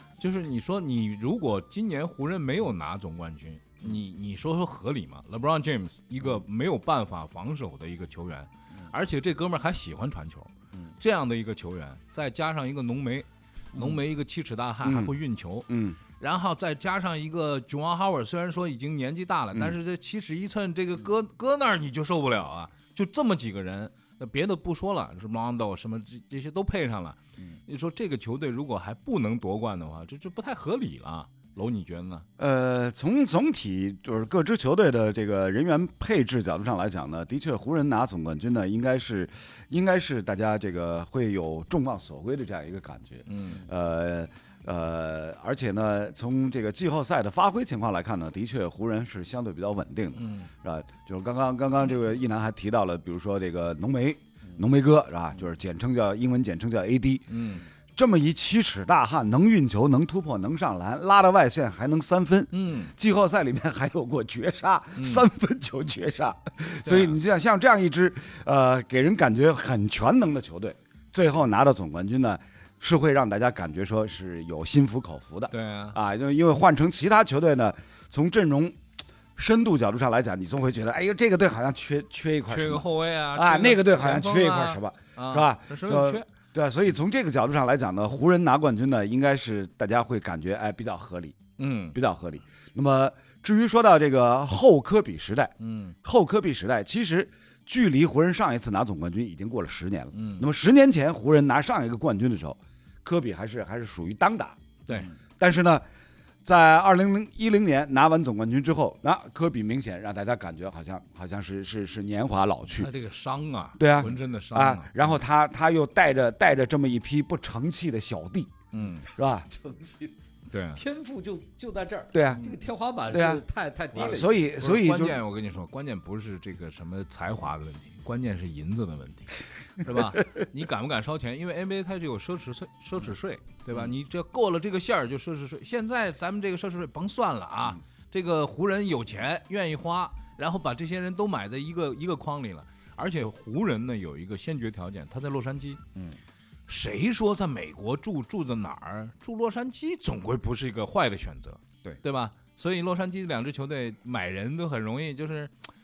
就是你说你如果今年湖人没有拿总冠军，你你说说合理吗？LeBron James 一个没有办法防守的一个球员，嗯而且这哥们儿还喜欢传球，这样的一个球员，再加上一个浓眉，浓眉一个七尺大汉嗯还会运球，嗯，然后再加上一个 John Howard，虽然说已经年纪大嗯了，但是这七尺一寸这个搁搁那儿你就受不了啊！就这么几个人，那别的不说了，什么 Rondo 什么这这些都配上了。嗯你说这个球队如果还不能夺冠的话，这这不太合理了。楼，你觉得呢？呃，从总体就是各支球队的这个人员配置角度上来讲呢，的确，湖人拿总冠军呢，应该是，应该是大家这个会有众望所归的这样一个感觉。嗯呃呃，而且呢，从这个季后赛的发挥情况来看呢，的确，湖人是相对比较稳定的。嗯是吧？就是刚刚刚刚这个一楠还提到了，比如说这个浓眉，浓眉哥是吧？就是简称叫英文简称叫 AD，嗯这么一七尺大汉，能运球，能突破，能上篮，拉到外线还能三分。嗯，季后赛里面还有过绝杀，三分球绝杀，啊所以你像像这样一支呃给人感觉很全能的球队，最后拿到总冠军呢，是会让大家感觉说是有心服口服的。对啊，啊，就因为换成其他球队呢，从阵容深度角度上来讲，你总会觉得，哎呦，这个队好像缺缺一块缺什个么后卫啊，啊，缺那个队好像前锋缺一块什么，啊，是吧这什么也缺？对、啊、所以从这个角度上来讲呢，湖人拿冠军呢，应该是大家会感觉哎比较合理，嗯比较合理。那么至于说到这个后科比时代，嗯后科比时代其实距离湖人上一次拿总冠军已经过了十年了。嗯，那么十年前湖人拿上一个冠军的时候，科比还是还是属于当打，嗯对，但是呢，在二零零一零年拿完总冠军之后，那科比明显让大家感觉好像好像是是是年华老去他这个伤啊，对啊浑身的伤啊，然后他他又带着带着这么一批不成器的小弟，嗯，是吧？成绩对啊。天赋就就在这儿，对啊，这个天花板对啊是太太低了一点。所以不是所嗯以关就键我跟你说，关键不是这个什么才华的问题，关键是银子的问题，是 吧？你敢不敢烧钱？因为 NBA 它就有奢侈税，奢侈税，嗯对吧？你这过了这个线儿就奢侈税。现在咱们这个奢侈税甭算了嗯啊，这个湖人有钱愿意花，然后把这些人都买在一个一个框里了。而且湖人呢有一个先决条件，他在洛杉矶，嗯。谁说在美国住住在哪儿？住洛杉矶总归不是一个坏的选择，对对吧？所以洛杉矶两支球队买人都很容易，就是